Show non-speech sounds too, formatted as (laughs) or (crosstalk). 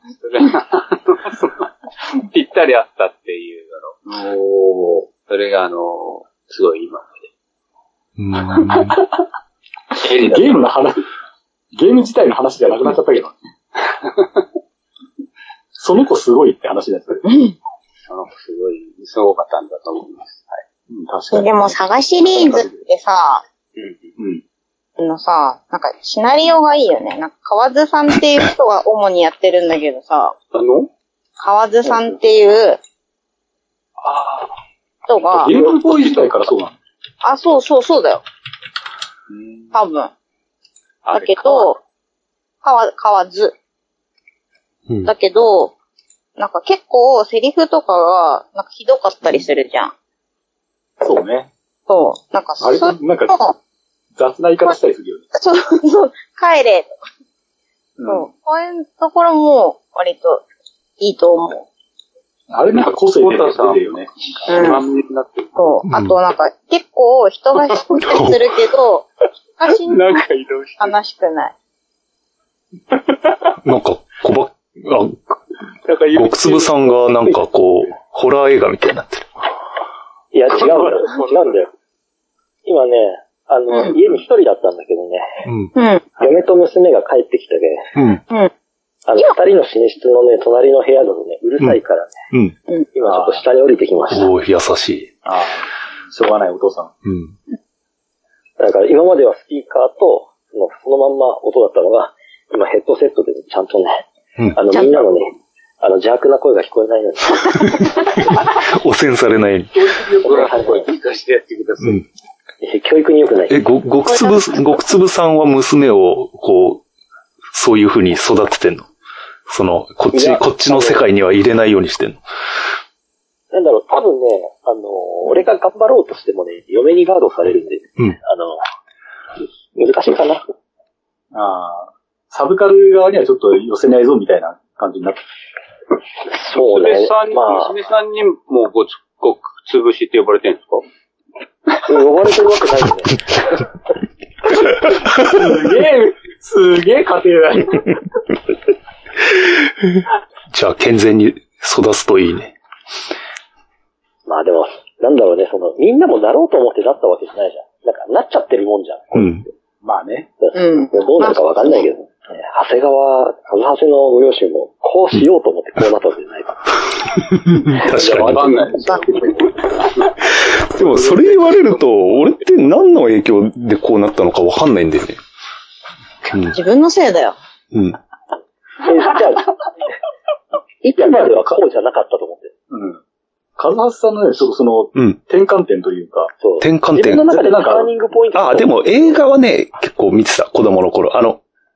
それがあのそのぴったりあったっていう、あの、それがあの、すごい今まうん (laughs) で。エリだゲームの話、ゲーム自体の話じゃなくなっちゃったけど。その子すごいって話だった。うん、あのすごい、すごかったんだと思います。はい。確かえに。でも、サガシリーズってさ、うん。あのさ、なんかシナリオがいいよね。なんか河津さんっていう人が主にやってるんだけどさ、あの河津さんっていうああ。人が、ゲームボーイ自体からそうなの。あ、そうそうそうだよ。うん多分。あだれけかど、河河津。うんだけど、なんか結構セリフとかが、なんかひどかったりするじゃん。そうね。そう。なんかあそ、れ、そう、なんか雑な言い方したりするよね。そう、そう、帰れとか、うんそう。こういうところも、割と、いいと思あれなんか個性出てるよね。う。ううんま。みになってる。そう。あとなんか、結構人が死んだりするけど、人が死んだなんりか移動してる。悲しくない。なんか、小ば、あ、なんか極粒さんがなんかこう、ホラー映画みたいになってる。いや、違うんだよ。違うんだよ。今ね、あの、うん家に一人だったんだけどね、うん。うん。嫁と娘が帰ってきたね、うん。うん。あの、二人の寝室のね、隣の部屋だとね、うるさいからね、うん。今ちょっと下に降りてきました。おー優しい。ああ、しょうがないお父さん。うん。だから今まではスピーカーと、そのそのまんま音だったのが、今ヘッドセットでねちゃんとね、うんあのちゃんみとんなのね、あの邪悪な声が聞こえないように、汚染されない。僕らの声聞かせてやってください。うん。え (laughs) 教育に良くない。え、ご、ごくつぶ、ごくつぶさんは娘を、こう、そういう風に育ててんのその、こっいち、やこっちの世界には入れないようにしてんのなんだろう、多分ね、あのー、俺が頑張ろうとしてもね、嫁にガードされるんで、うんあの、難しいかな。ああ、サブカル側にはちょっと寄せないぞみたいな感じになって。そうね娘さん、に、まあ、娘さんにもごつ、ごくつぶしって呼ばれてるんですか呼ばれてるわけないよすね。げえ、すげえ家庭だよ。じゃあ、健全に育つといいね。まあでも、なんだろうね、その、みんなもなろうと思ってなったわけじゃないじゃん。なんか、なっちゃってるもんじゃうん。ん。まあね。うん。どうなるかわかんないけど、ね長谷川、あの長谷のご両親も、こうしようと思ってこうなったわけじゃないから。確かわに。かんないですよ。でも、それ言われると、俺って何の影響でこうなったのかわかんないんだよね。自分のせいだよ。うん。うん。えじゃあ、いつまではこうじゃなかったと思ってる。うん。カズハスさんのね、ちょっとその、うん。転換点というか、そう。転換点自分の中でのターニングポイント。ああ、で。も映画はね、結構見てた、子供の頃。あの、